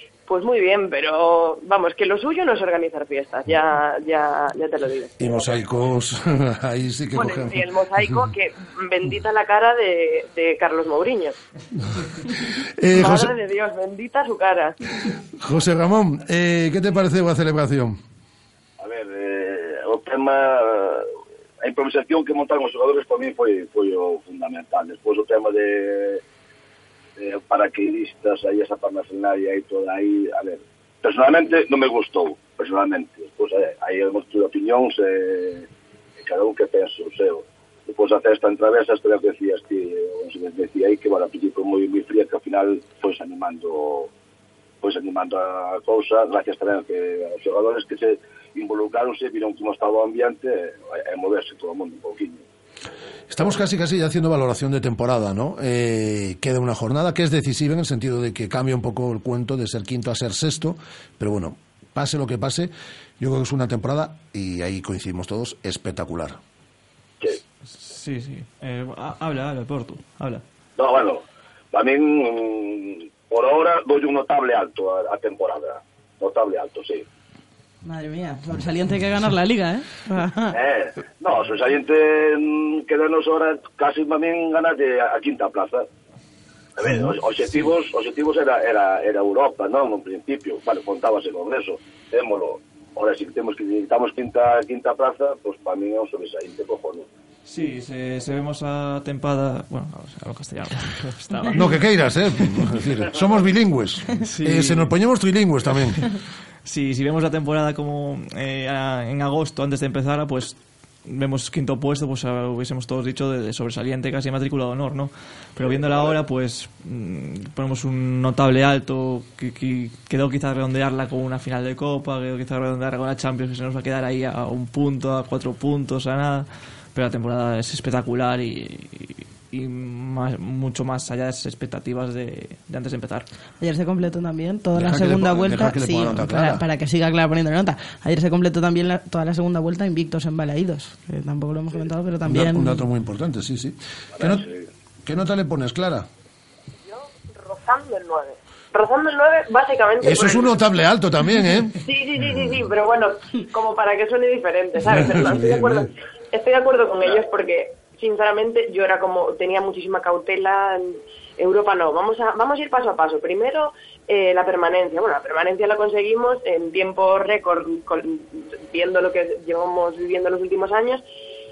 pues muy bien, pero vamos, que lo suyo no es organizar fiestas, ya, ya, ya te lo digo. Y mosaicos, ahí sí que Bueno, cogemos. y el mosaico, que bendita la cara de, de Carlos Mourinho. Eh, Madre José, de Dios, bendita su cara. José Ramón, eh, ¿qué te pareceu a celebración? A ver, eh, o tema a improvisación que montaron os xogadores para mí foi foi o fundamental. Despois o tema de, eh, paraqueidistas, aí esa parnafernalia e toda aí, a ver, personalmente non me gustou, personalmente, despois eh, aí hemos tido opinións eh, e eh, cada un que penso, o seu. Depois a festa en travesas, creo que decías ti, eh, ou se decía aí que, bueno, a principio moi, moi fría, que ao final foi pues, animando pois pues, animando a cousa, gracias tamén que aos xogadores que se involucraronse, viron como estaba o ambiente, e, e moverse todo o mundo un poquinho. Estamos casi casi ya haciendo valoración de temporada, ¿no? Eh, queda una jornada que es decisiva en el sentido de que cambia un poco el cuento de ser quinto a ser sexto, pero bueno, pase lo que pase, yo creo que es una temporada, y ahí coincidimos todos, espectacular. Sí, sí. Eh, ha- habla, habla, Porto, habla. No, bueno, para min, mm, por ahora, doi un notable alto a, a temporada. Notable alto, sí. Madre mía, o Saliente hay que ganar la liga, ¿eh? eh no, o Saliente mm, quedarnos ahora casi tamén ganas de a quinta plaza. A ver, os objetivos, objetivos era, era, era Europa, non? En principio, vale, contábase con eso, témolo. Ahora, si temos que necesitamos quinta, quinta plaza, pues, para mí é un sobresaliente cojones. Sí, se, se vemos a tempada... Bueno, a lo castellano. Estaba. No, que queiras, eh? Somos bilingües. Sí. Eh, se nos poñemos trilingües tamén. Sí, si vemos la temporada como eh, a- en agosto, antes de empezar, pues vemos quinto puesto, pues ah, hubiésemos todos dicho de, de sobresaliente, casi matrícula de honor, ¿no? Pero viéndola ahora, pues mm, ponemos un notable alto, que, que quedó quizás redondearla con una final de Copa, quedó quizás redondearla con la Champions, que se nos va a quedar ahí a un punto, a cuatro puntos, a nada. Pero la temporada es espectacular y, y más- mucho más allá de las expectativas de, de antes de empezar. Ayer se completó también toda Deja la segunda vuelta. que sí, nota para, para que siga Clara poniéndole nota. Ayer se completó también la- toda la segunda vuelta invictos en Balaídos. Que tampoco lo hemos comentado, pero también. un dato muy importante, sí, sí. ¿Qué, not- qué nota le pones, Clara? Rozando el 9. Rozando el 9, básicamente. Eso es el- un notable alto también, ¿eh? Sí, sí, sí, sí, sí, pero bueno, como para que suene diferente, ¿sabes? Pero no, estoy, de acuerdo, estoy de acuerdo con ellos porque, sinceramente, yo era como, tenía muchísima cautela. Europa no, vamos a, vamos a ir paso a paso. Primero, eh, la permanencia. Bueno, la permanencia la conseguimos en tiempo récord, viendo lo que llevamos viviendo en los últimos años.